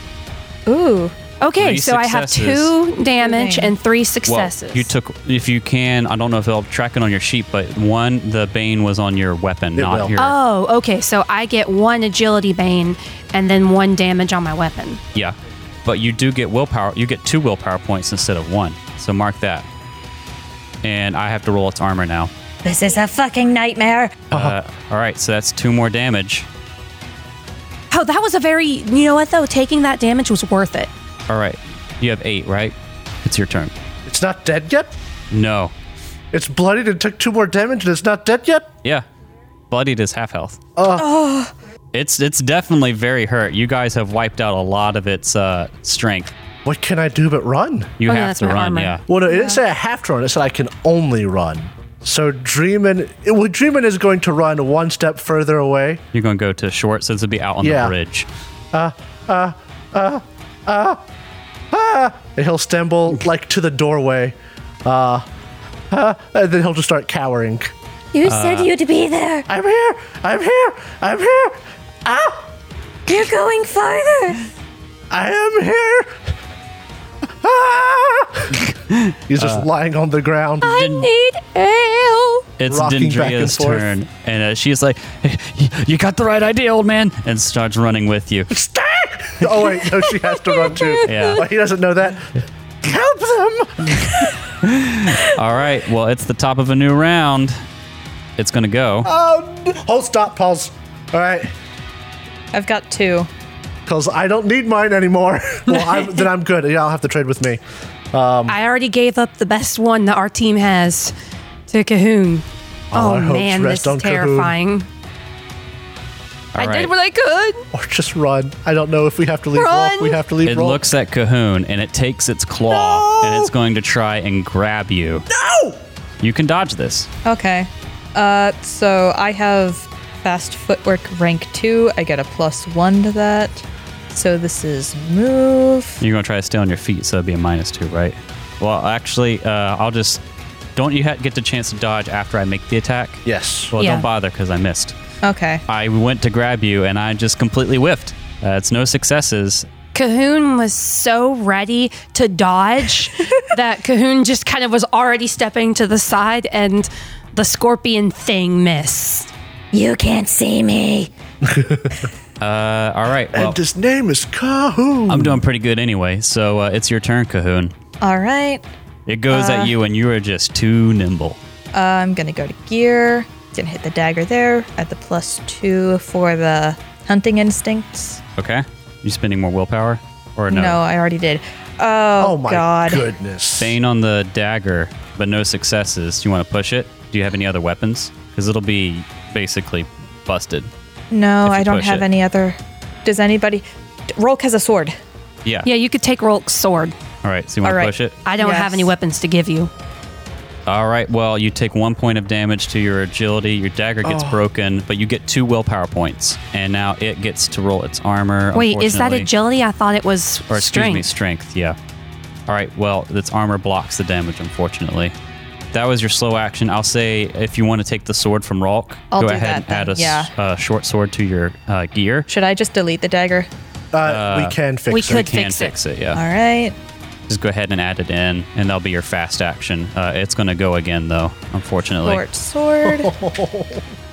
Ooh. Okay, three so I have successes. two damage Two and three well, successes. you took, if you can, I don't know if it'll track it on your sheet, but one, the bane was on your weapon, not will. your. Oh, okay. So I get one agility bane and then one damage on my weapon. Yeah. But you do get willpower. You get two willpower points instead of one. So mark that. And I have to roll its armor now. This is a fucking nightmare. Uh, all right. So that's two more damage. Oh, that was a very. You know what though? Taking that damage was worth it. All right. You have eight, right? It's your turn. It's not dead yet. No. It's bloodied and took two more damage, and it's not dead yet. Yeah. Bloodied is half health. Oh. It's it's definitely very hurt. You guys have wiped out a lot of its uh, strength. What can I do but run? You Oh, yeah, have that's to my run. armor. Yeah. Well, no, it didn't say I have to run. It said I can only run. So Dreamin, it- well, Dreamin is going to run one step further away. You're gonna go to short, so this will be out on Yeah. the bridge. And he'll stumble like to the doorway, uh, uh, and then he'll just start cowering. You said you'd be there. I'm here. I'm here. I'm here. Ah! You're going farther. I am here. Ah! He's just lying on the ground. I need ale. It's Rocking back and Dendria's forth. turn, and uh, she's like, "Hey, y- "You got the right idea, old man," and starts running with you. oh wait, no, she has to run too. Yeah. But he doesn't know that. Help them! All right. Well, it's the top of a new round. It's gonna go. Oh, Hold, stop, pause. All right, I've got two. because I don't need mine anymore. well, I'm, then I'm good. Y'all have to trade with me. Mm. I already gave up the best one that our team has to Cahoon. Oh, our hopes man, rest this on is Cahoon. terrifying. I right. did what I could. Or just run. I don't know if we have to leave. Roll. Run! If we have to leave. it roll. looks at Cahoon, and it takes its claw, and it's going to try and grab you. No! You can dodge this. Okay. Uh, so I have fast footwork rank two. I get a plus one to that. So this is move. You're gonna try to stay on your feet, so it'd be a minus two, right? Well, actually, uh, I'll just. Don't you ha- get the chance to dodge after I make the attack? Yes. Well, Yeah. don't bother because I missed. Okay. I went to grab you, and I just completely whiffed. Uh, it's no successes. Cahoon was so ready to dodge that Cahoon just kind of was already stepping to the side and the scorpion thing missed. You can't see me. Uh, all right, well, And his name is Kahoo. I'm doing pretty good anyway. So uh, it's your turn, Cahoon. All right. It goes at you, and you are just too nimble. I'm gonna go to gear. Gonna hit the dagger there at the plus two for the hunting instincts. Okay, you spending more willpower, or no? No, I already did. Oh, my God. goodness. Bane on the dagger, but no successes. You want to push it? Do you have any other weapons? Because it'll be basically busted. No, If you I don't push have it. any other. Does anybody? Rolk has a sword. Yeah. Yeah, you could take Rolk's sword. All right. So you want All to right. push it? I don't Yes. have any weapons to give you. All right. Well, you take one point of damage to your agility. Your dagger gets broken, but you get two willpower points, and now it gets to roll its armor. Wait, is that unfortunately. agility? I thought it was Or excuse strength. me, strength. Yeah. All right. Well, its armor blocks the damage, unfortunately. That was your slow action. I'll say if you want to take the sword from Rolk, I'll go do ahead that then, and add a s- yeah. uh, short sword to your uh, gear. Should I just delete the dagger? Uh, we can fix we it. could Can fix it. fix it. Yeah. All right. Just go ahead and add it in, and that'll be your fast action. Uh, it's going to go again, though, unfortunately. Short sword.